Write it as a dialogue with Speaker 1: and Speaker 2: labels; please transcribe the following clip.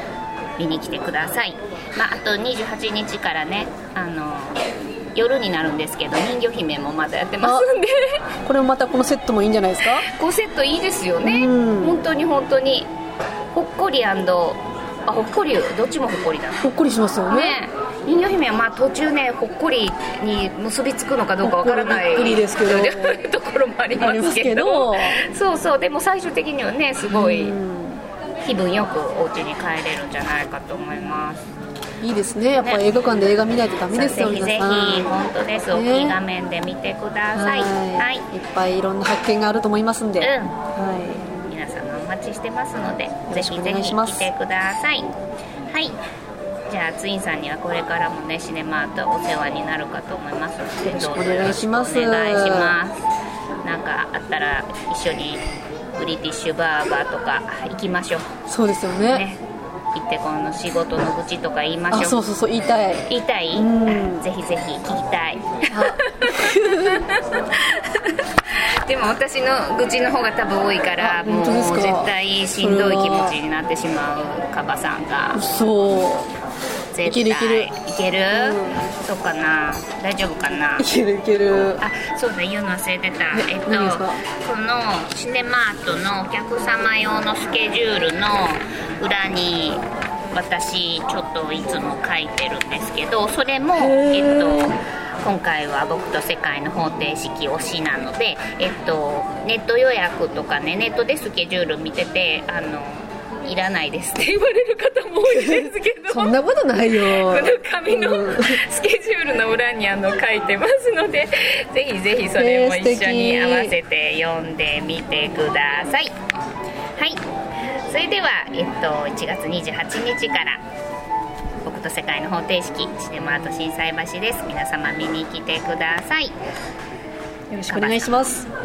Speaker 1: 見に来てください、まあ、あと28日からねあの夜になるんですけど人魚姫もまだやってますんで
Speaker 2: これもまたこのセットもいいんじゃないですか
Speaker 1: コセットいいですよね、
Speaker 2: うん
Speaker 1: 本当に本当にほっこりあほっこりどっちもほっこりだな
Speaker 2: ほっこりしますよね
Speaker 1: ね人魚姫はまあ途中ねほっこりに結びつくのかどうかわからない
Speaker 2: ほっこりびっくりですけど
Speaker 1: ところもありますけど
Speaker 2: あり
Speaker 1: そうそうでも最終的にはねすごい
Speaker 2: うん
Speaker 1: 気分よくお家に帰れるんじゃないかと思います
Speaker 2: いいですねやっぱ映画館で映画見ないとダメです
Speaker 1: ぜ
Speaker 2: よ
Speaker 1: ひ
Speaker 2: 皆
Speaker 1: ぜ
Speaker 2: さん
Speaker 1: ひ本当です
Speaker 2: ね
Speaker 1: 大きい画面で見てくださいはい、
Speaker 2: いいっぱいいろんな発見があると思いますんで、
Speaker 1: うん
Speaker 2: は
Speaker 1: 皆様お待ちしてますのでぜ
Speaker 2: ろしく
Speaker 1: ひ
Speaker 2: お
Speaker 1: ぜ
Speaker 2: 願い
Speaker 1: ひ
Speaker 2: しま
Speaker 1: 来
Speaker 2: す
Speaker 1: てくださいはいじゃあツインさんにはこれからもねシネマートお世話になるかと思いますので
Speaker 2: よろしく
Speaker 1: どうぞ
Speaker 2: お願いします
Speaker 1: よろくお願いしますなんかあったら一緒にブリティッシュバーガーとか行きましょ
Speaker 2: いそうですよ
Speaker 1: う
Speaker 2: ね
Speaker 1: ね行ってこの仕事の愚痴とか言いま
Speaker 2: あ
Speaker 1: しょ
Speaker 2: そううそうそう言 いたい
Speaker 1: 言いたい
Speaker 2: うん
Speaker 1: ぜひぜひ聞きたい
Speaker 2: あ
Speaker 1: でも私の愚痴の方が多分多いから
Speaker 2: あ
Speaker 1: も
Speaker 2: 本
Speaker 1: う
Speaker 2: 当ですか
Speaker 1: 絶対しんどい気持ちになってしまうカバさんが
Speaker 2: そう
Speaker 1: 絶対
Speaker 2: いけるいける
Speaker 1: いけるそうかな大丈夫かない
Speaker 2: けるいける
Speaker 1: あそうだ言うの忘れてた
Speaker 2: え
Speaker 1: えっと
Speaker 2: 何ですか
Speaker 1: このシネマートのお客様用のスケジュールの裏に私ちょっといつも書いてるんですけどそれも
Speaker 2: ー
Speaker 1: えっと今回は僕と世界の方程式推しなので、えっと、ネット予約とかねネットでスケジュール見ててあのいらないですって言われる方も多いですけど
Speaker 2: そんなことないよ
Speaker 1: この紙の
Speaker 2: うん
Speaker 1: スケジュールの裏にあの書いてますのでぜひぜひそれも一緒に
Speaker 2: ねえ素敵
Speaker 1: 合わせて読んでみてくださいはいそれでは、えっと、1月28日から僕と世界の方程式シネマアート心斎橋です皆様見に来てください
Speaker 2: よろしくお願いします